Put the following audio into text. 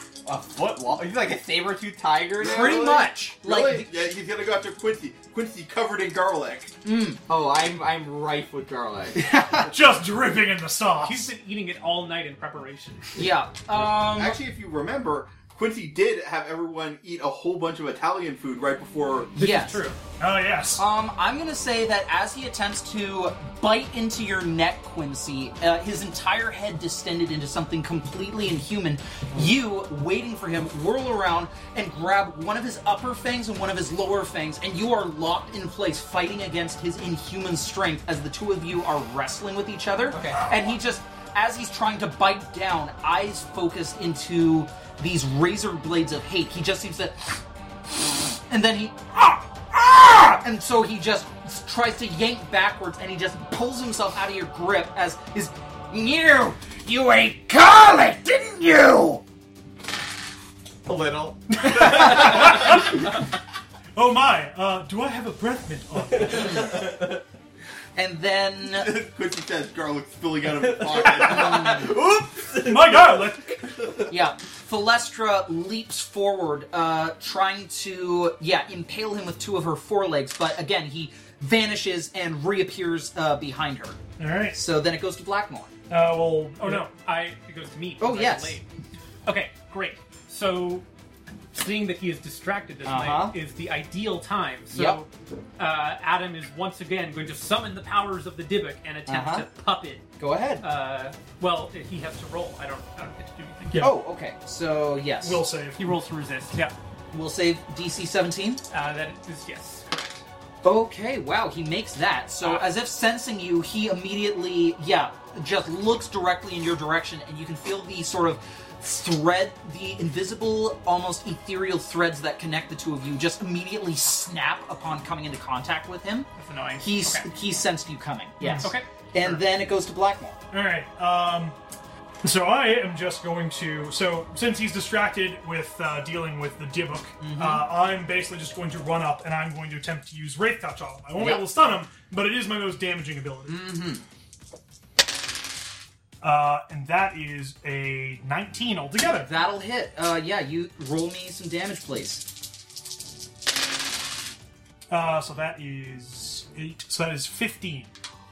a foot long. Oh, He's like a saber-tooth tiger. now, Pretty really? much, like really? Yeah, he's gonna go after Quincy. Quincy covered in garlic. Oh, I'm I'm rife with garlic. Just dripping in the sauce. He's been eating it all night in preparation. yeah. Um, Actually, if you remember, Quincy did have everyone eat a whole bunch of Italian food right before. This yes. is true. oh yes. Um, I'm gonna say that as he attempts to bite into your neck, Quincy, uh, his entire head distended into something completely inhuman. You, waiting for him, whirl around and grab one of his upper fangs and one of his lower fangs, and you are locked in place, fighting against his inhuman strength as the two of you are wrestling with each other. Okay. And he just, as he's trying to bite down, eyes focus into these razor blades of hate. He just seems to and then he ah, ah! and so he just s- tries to yank backwards and he just pulls himself out of your grip as his you you ate garlic didn't you a little. oh my. Uh, do I have a breath mint on? and then Quincy says garlic spilling out of his pocket. my garlic. yeah Thalestra leaps forward uh trying to yeah impale him with two of her forelegs but again he vanishes and reappears uh behind her All right. so then it goes to Blackmore Uh, well. Oh no, I it goes to me. Oh, because I yes. delayed. Okay, great. So, seeing that he is distracted this Uh-huh. night is the ideal time. So, Yep. uh, Adam is once again going to summon the powers of the Dybbuk and attempt Uh-huh. to puppet. go ahead Uh, well, he has to roll. I don't. I don't get to do anything. Yeah. oh okay so yes Will save. He rolls to resist. Yeah. we'll save DC 17 Uh, that is yes. Correct. Okay, wow, he makes that. So, as if sensing you, he immediately, yeah, just looks directly in your direction, and you can feel the sort of thread, the invisible, almost ethereal threads that connect the two of you just immediately snap upon coming into contact with him. That's annoying. He, s okay. he sensed you coming, yes. Okay. And Sure. then it goes to Blackmore. All right. Um, so I am just going to. So since he's distracted with uh, dealing with the Dibbuk, Mm-hmm. uh, I'm basically just going to run up and I'm going to attempt to use Wraith Touch on him. I won't be Yeah. able to stun him, but it is my most damaging ability. Mm-hmm. Uh, and that is a 19 altogether. That'll hit. Uh, yeah, you roll me some damage, please. Uh, so that is eight. So that is 15.